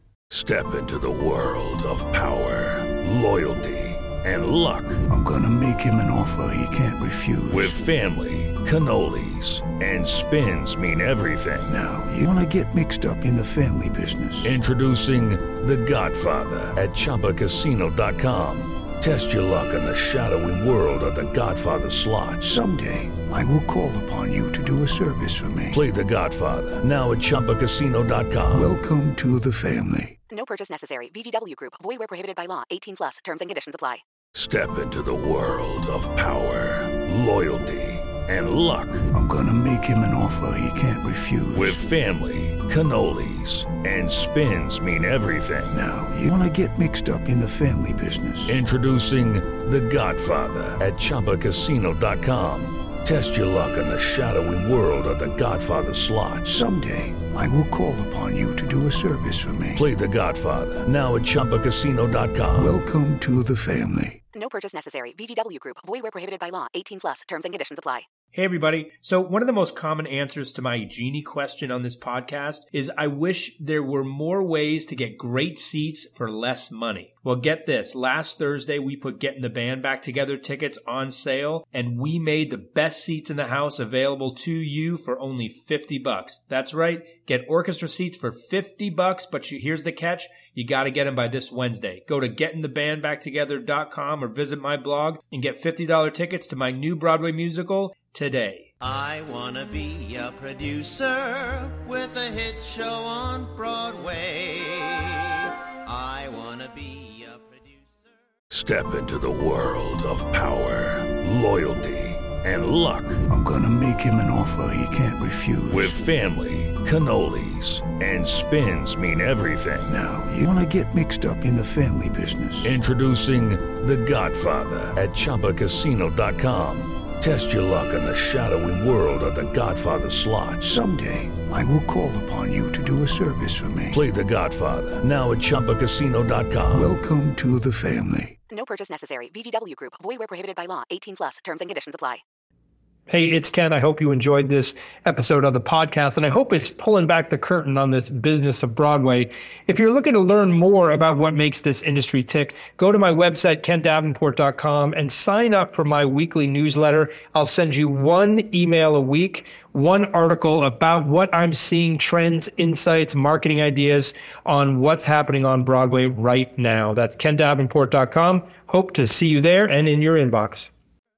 Step into the world of power, loyalty, and luck. I'm gonna make him an offer he can't refuse. With family, cannolis, and spins mean everything. Now, you wanna get mixed up in the family business. Introducing The Godfather at ChumbaCasino.com. Test your luck in the shadowy world of The Godfather slot. Someday, I will call upon you to do a service for me. Play The Godfather now at ChumbaCasino.com. Welcome to the family. No purchase necessary. VGW Group. Void where prohibited by law. 18 plus. Terms and conditions apply. Step into the world of power, loyalty, and luck. I'm gonna make him an offer he can't refuse. With family, cannolis, and spins mean everything. Now, you wanna get mixed up in the family business. Introducing The Godfather at ChumbaCasino.com. Test your luck in the shadowy world of The Godfather slot. Someday, I will call upon you to do a service for me. Play The Godfather now at ChumbaCasino.com. Welcome to the family. No purchase necessary. VGW Group. Void where prohibited by law. 18 plus. Terms and conditions apply. Hey, everybody. So, one of the most common answers to my genie question on this podcast is I wish there were more ways to get great seats for less money. Well, get this. Last Thursday, we put Getting the Band Back Together tickets on sale, and we made the best seats in the house available to you for only 50 bucks. That's right. Get orchestra seats for 50 bucks, but you, here's the catch. You got to get them by this Wednesday. Go to gettingthebandbacktogether.com or visit my blog and get $50 tickets to my new Broadway musical today. I wanna be a producer with a hit show on Broadway. I wanna be a producer. Step into the world of power, loyalty, and luck. I'm gonna make him an offer he can't refuse. With family, cannolis, and spins mean everything. Now, you wanna get mixed up in the family business. Introducing The Godfather at ChumbaCasino.com. Test your luck in the shadowy world of The Godfather slot. Someday, I will call upon you to do a service for me. Play The Godfather now at ChumbaCasino.com. Welcome to the family. No purchase necessary. VGW Group. Void where prohibited by law. 18 plus. Terms and conditions apply. Hey, it's Ken. I hope you enjoyed this episode of the podcast, and I hope it's pulling back the curtain on this business of Broadway. If you're looking to learn more about what makes this industry tick, go to my website, kendavenport.com, and sign up for my weekly newsletter. I'll send you one email a week, one article about what I'm seeing, trends, insights, marketing ideas on what's happening on Broadway right now. That's kendavenport.com. Hope to see you there and in your inbox.